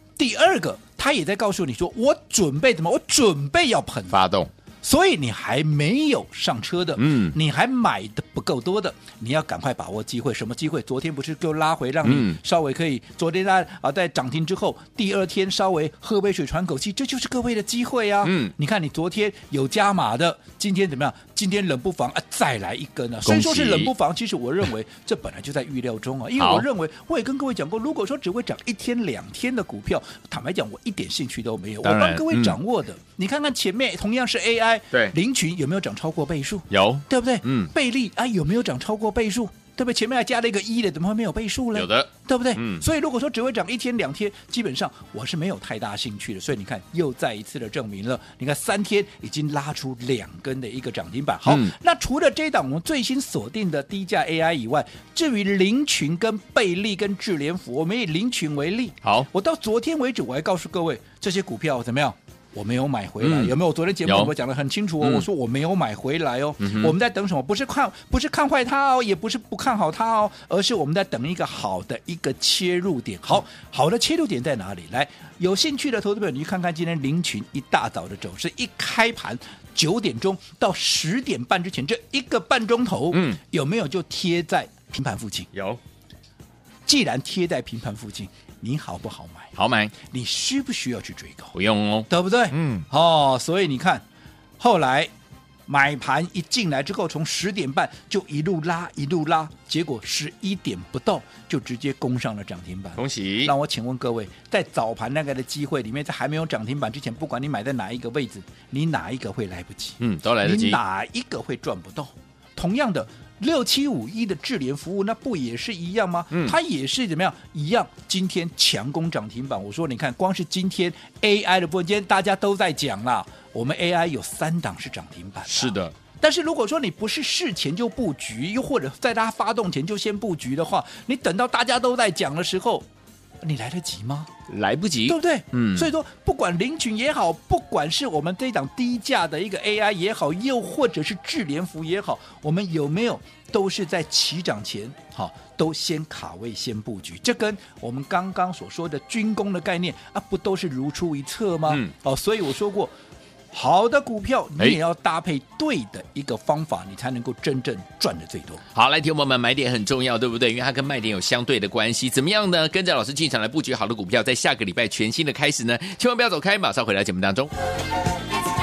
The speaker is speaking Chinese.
第二个，它也在告诉你说，我准备怎么，我准备要喷发动，所以你还没有上车的，嗯你还买的不够多的，你要赶快把握机会。什么机会？昨天不是就拉回，让你嗯稍微可以，昨天拉啊，在涨停之后，第二天稍微喝杯水喘口气，这就是各位的机会啊。嗯你看你昨天有加码的，今天怎么样？今天冷不防啊，再来一根啊。恭虽喜然说是冷不防，其实我认为 这本来就在预料中啊，因为好我认为我也跟各位讲过，如果说只会涨一天两天的股票，坦白讲，我一点兴趣都没有。我当然帮各位嗯掌握的，你看看前面同样是 AI，对林群有没有涨超过倍数？有对不对？嗯倍利啊有没有涨超过倍数？对不对？前面还加了一个一的，怎么会没有倍数呢？有的，对不对？嗯所以如果说只会涨一天两天，基本上我是没有太大兴趣的。所以你看，又再一次的证明了，你看三天已经拉出两根的一个涨停板。好，嗯那除了这一档我们最新锁定的低价 AI 以外，至于林群跟贝利跟智联福，我们以林群为例，好，我到昨天为止，我还告诉各位这些股票怎么样。我没有买回来，嗯有没有？昨天节目有我讲的很清楚哦，嗯我说我没有买回来哦。哼我们在等什么？不是看不是看坏它哦，也不是不看好它哦，而是我们在等一个好的一个切入点。嗯好好的切入点在哪里？来，有兴趣的投资者，你去看看今天林群一大早的走势，一开盘九点钟到十点半之前这一个半钟头，嗯，有没有就贴在平盘附近？有，既然贴在平盘附近，你好不好买？好买，你需不需要去追高？不用哦，对不对？嗯，哦，所以你看，后来买盘一进来之后，从十点半就一路拉一路拉，结果十一点不到就直接攻上了涨停板。恭喜，让我请问各位，在早盘那个的机会里面，在还没有涨停板之前，不管你买在哪一个位置，你哪一个会来不及？嗯，都来得你及，哪一个会赚不到？同样的，六七五一的智联服务，那不也是一样吗？嗯它也是怎么样？一样，今天强攻涨停板。我说，你看，光是今天 AI 的部分，今天大家都在讲啦，我们 AI 有三档是涨停板、啊是。的，但是如果说你不是事前就布局，又或者在它发动前就先布局的话，你等到大家都在讲的时候，你来得及吗？来不及对，不对？嗯所以说不管林群也好，不管是我们这档低价的一个 AI 也好，又或者是智联服也好，我们有没有都是在起涨前，好、都先卡位先布局，这跟我们刚刚所说的军工的概念啊，不都是如出一辙吗？嗯哦，所以我说过。好的股票，哎你也要搭配对的一个方法，你才能够真正赚的最多。好，来，听众朋友们，买点很重要，对不对？因为它跟卖点有相对的关系。怎么样呢？跟着老师进场来布局好的股票，在下个礼拜全新的开始呢，千万不要走开，马上回到节目当中。